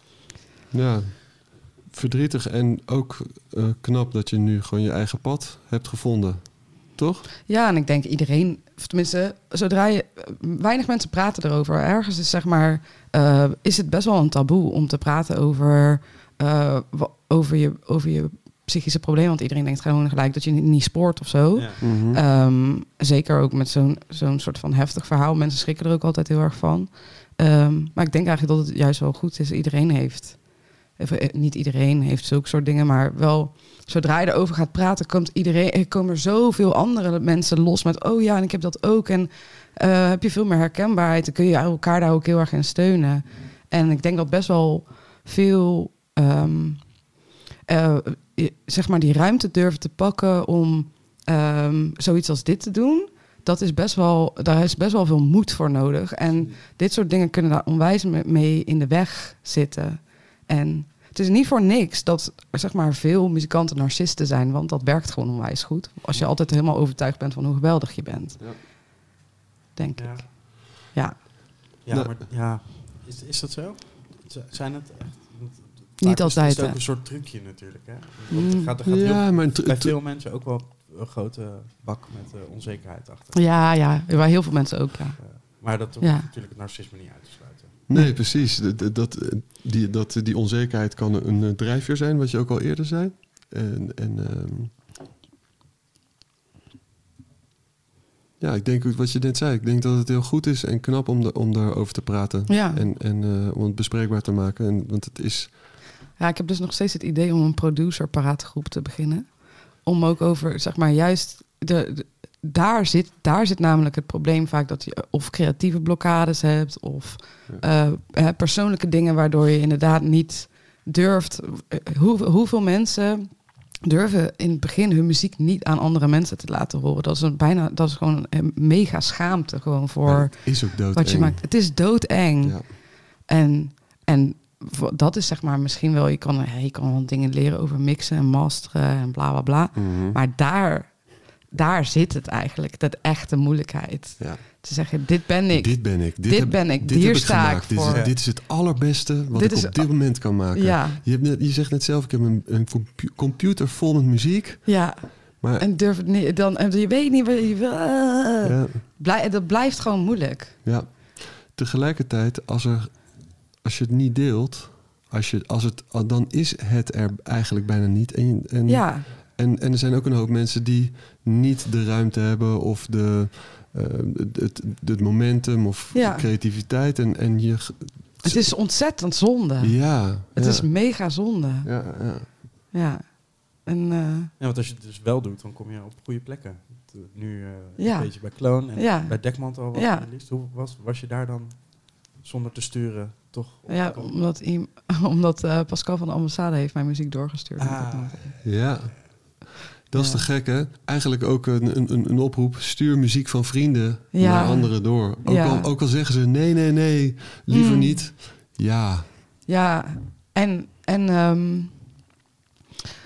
Ja. verdrietig en ook eh, knap dat je nu gewoon je eigen pad hebt gevonden. Toch? Ja, en ik denk iedereen, of tenminste, zodra je. Weinig mensen praten erover. Ergens is zeg maar. eh, is het best wel een taboe om te praten over. eh, wa- over, je, over je psychische probleem. Want iedereen denkt gewoon gelijk dat je niet, niet spoort of zo. Ja. Mhm. Ehm, zeker ook met zo'n zo'n soort van heftig verhaal. Mensen schrikken er ook altijd heel erg van. Ehm, maar ik denk eigenlijk dat het juist wel goed is. Iedereen heeft, of, eh, niet iedereen heeft zulke soort dingen, maar wel zodra je erover gaat praten, komt iedereen, er komen er zoveel andere mensen los met, oh ja, en ik heb dat ook. En eh, heb je veel meer herkenbaarheid. Dan kun je elkaar daar ook heel erg in steunen. En ik denk dat best wel veel, ehm, eh, je- zeg maar, die ruimte durven te pakken om ehm, zoiets als dit te doen. Dat is best wel, daar is best wel veel moed voor nodig. Mm. En dit soort dingen kunnen daar onwijs me- mee in de weg zitten. En het is niet voor niks dat er, zeg maar, veel muzikanten narcisten zijn, want dat werkt gewoon onwijs goed. Als je altijd helemaal overtuigd bent van hoe geweldig je bent. Ja. Denk ik. Ja, Ja. ja Nou. maar ja. Is, is dat zo? Z- Zijn het echt... want vaak Niet altijd, Is het ook hè? een soort trucje natuurlijk, hè? Want Mm. er gaat, er gaat heel, Ja, maar het- bij het- veel mensen ook wel een grote bak met eh, onzekerheid achter. Ja, ja, bij heel veel mensen ook. Ja. Eh, maar dat hoeft Ja. natuurlijk het narcisme niet uit te sluiten. nee, precies. Dat, dat- dat, eh, die, dat, die onzekerheid kan een eh, drijfveer zijn, wat je ook al eerder zei. En, en ehm, ja, ik denk ook wat je net zei. Ik denk dat het heel goed is en knap om, de, om daarover te praten. Ja. En, en eh, om het bespreekbaar te maken. En, want het is. ja, ik heb dus nog steeds het idee om een producer-paraatgroep te beginnen. Om ook over, zeg maar, juist de, de- daar, zit, daar zit namelijk het probleem vaak dat je of creatieve blokkades hebt of eh, eh, persoonlijke dingen waardoor je inderdaad niet durft. Eh, Hoe, hoeveel mensen durven in het begin hun muziek niet aan andere mensen te laten horen? Dat is een bijna, dat is gewoon een mega schaamte gewoon voor. het is ook dood. Wat je maakt. Het is doodeng. Ja. En, en vo- dat is zeg maar misschien wel, je kan, hè, je kan wel dingen leren over mixen en masteren en bla bla bla. Mhm. Maar daar, daar zit het eigenlijk, dat echte moeilijkheid. Ja. Te zeggen, dit ben ik. dit ben ik. Dit, dit heb- ben ik. Dit Hier heb sta ik gemaakt. Dit is- voor. Dit, is, het allerbeste wat Dit ik is- op dit moment kan maken. Ja. Je, hebt net, je zegt net zelf, ik heb een, een compu- computer vol met muziek. ja, Maar en eh, durf het niet, dan, en je weet niet wat je wil. ja, Blij- dat blijft gewoon moeilijk. ja. tegelijkertijd, als, er, als je het niet deelt, als je, als het, dan is het er eigenlijk bijna niet. En, en, Ja, en, en er zijn ook een hoop mensen die niet de ruimte hebben of de, eh, het, het, het momentum of Ja. creativiteit. En, en je, ge- het is ontzettend zonde. ja, Het ja, is mega zonde. Ja. ja, ja. En, eh, Ja, want als je het dus wel doet, dan kom je op goede plekken. Het, eh, Nu eh, Ja. een beetje bij Kloon en Ja. bij Dekmantel was Ja. ja. liefst. Hoe was, was je daar dan zonder te sturen toch? op Ja, gekomen? omdat, i- omdat eh, Pascal van de ambassade heeft mijn muziek doorgestuurd. Ah. Ja. Dat is Ja. te gek, hè? Eigenlijk ook een, een, een- een oproep. Stuur muziek van vrienden Ja. naar anderen door. Ook, Ja. al, ook al zeggen ze nee, nee, nee, liever Mm. niet. Ja, Ja, en, en ehm,